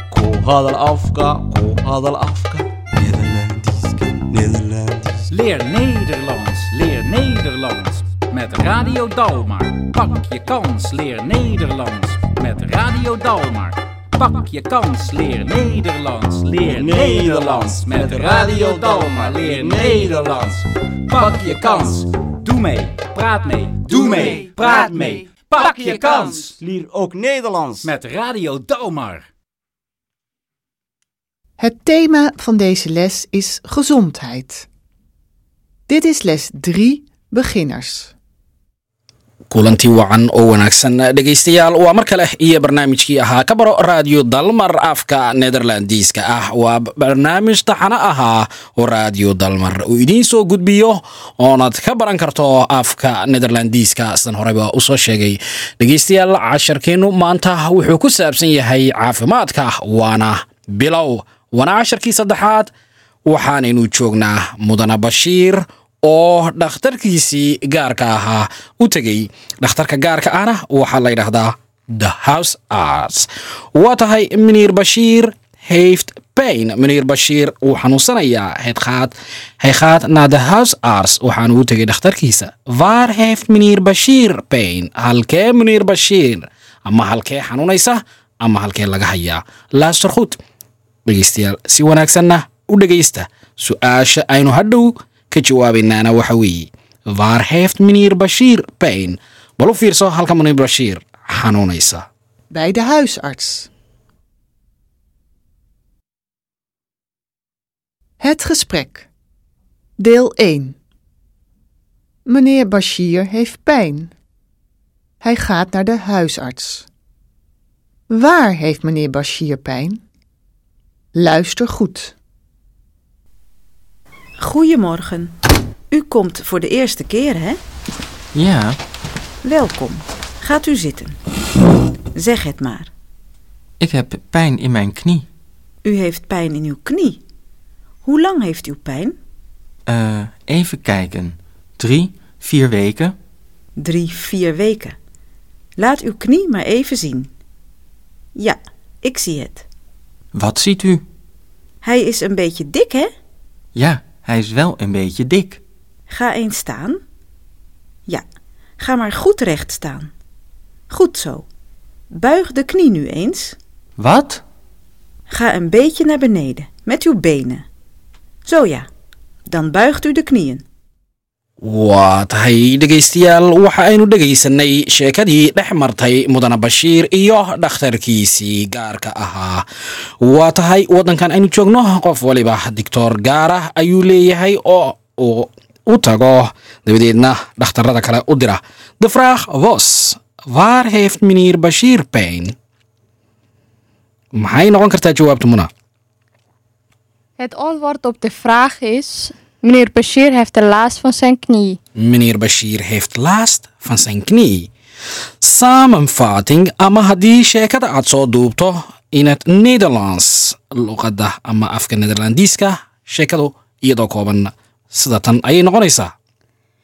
ku hadal afka ku hadal afka Nederlandiska Nederlandisch Leer Nederlands, leer Nederlands. Met Radio Dalmar. Pak je kans, leer Nederlands. Met Radio Dalmar. Pak je kans, leer Nederlands. Leer Nederlands. Met Radio Dalmar. Leer Nederlands. Pak je kans. Doe mee, praat mee. Doe mee, praat mee. Pak je kans. Leer ook Nederlands Met Radio Dalmar. Het thema van deze les is gezondheid. Dit is les 3 beginners. kulantii wacan oo wanaagsan dhegaystayaal waa mar kale iyo barnaamijkii ahaa ka baro raadiyo dalmar afka nederlandiiska ah waa barnaamij taxano ahaa oo raadiyo dalmar uu idiin soo gudbiyo oonaad ka baran karto afka nederlandiiska sidan horeba usoo sheegay dhegaystayaal casharkeennu maanta wuxuu ku saabsan yahay caafimaadka waana bilow waana casharkii saddexaad waxaanaynu joognaa mudane bashiir oo dhakhtarkiisii gaarka ahaa u tegey dhakhtarka gaarka ahna waxaa la yidhaahdaa the house arts waa tahay miniir bashiir hayft bain miniir bashiir uu xanuunsanayaa haydkhaad haykhaad na the house arts waxaanu u tegey dhakhtarkiisa var heft miniir bashiir bain halkee miniir bashiir ama halkee xanuunaysa ama halkee laga hayaa laasarkhut dhegaystayaal si wanaagsanna u dhegaysta su-aasha aynu hadhow ka jawaabaynaana waxa weeye vaarheeft minier bashiir bain bal u fiirso halka minier bashiir xanuunaysa Bij de huisarts. Het gesprek. Deel 1. Meneer Bashir heeft pijn. Hij gaat naar de huisarts. Waar heeft meneer Bashir pijn? Luister goed. Goedemorgen. U komt voor de eerste keer, hè? Ja, Welkom. Gaat u zitten. Zeg het maar. ik heb pijn in mijn knie. U heeft pijn in uw knie. Hoe lang heeft u pijn? Eh, even kijken. Drie, vier weken. Drie, vier weken. Laat uw knie maar even zien. Ja, ik zie het. Wat ziet u? Hij is een beetje dik, hè? Ja, hij is wel een beetje dik. Ga eens staan. Ja, ga maar goed recht staan. Goed zo. Buig de knie nu eens. Wat? Ga een beetje naar beneden met uw benen. Zo ja, dan buigt u de knieën. waa tahay dhegaystayaal waxa aynu dhegaysanay sheekadii dhex martay mudane bashiir iyo dhakhtarkiisii gaarka ahaa waa tahay waddankan aynu joogno qof waliba dictor gaar ah ayuu leeyahay oo uu u tago dabadeedna dhakhtarada kale u dira de vraag was waar heeft meneer bashiir pijn maxay noqon kartaa jawaabtu muna Het antwoord op de vraag is: Meneer Bashir heeft de last van zijn knie. meneer Bashir heeft last van zijn knie. Samenvatting ama haddii sheekada aad soo duubto in het Nederlands luqadda ama afka Nederlandiiska sheekadu iyadoo kooban sida tan ayay noqonaysaa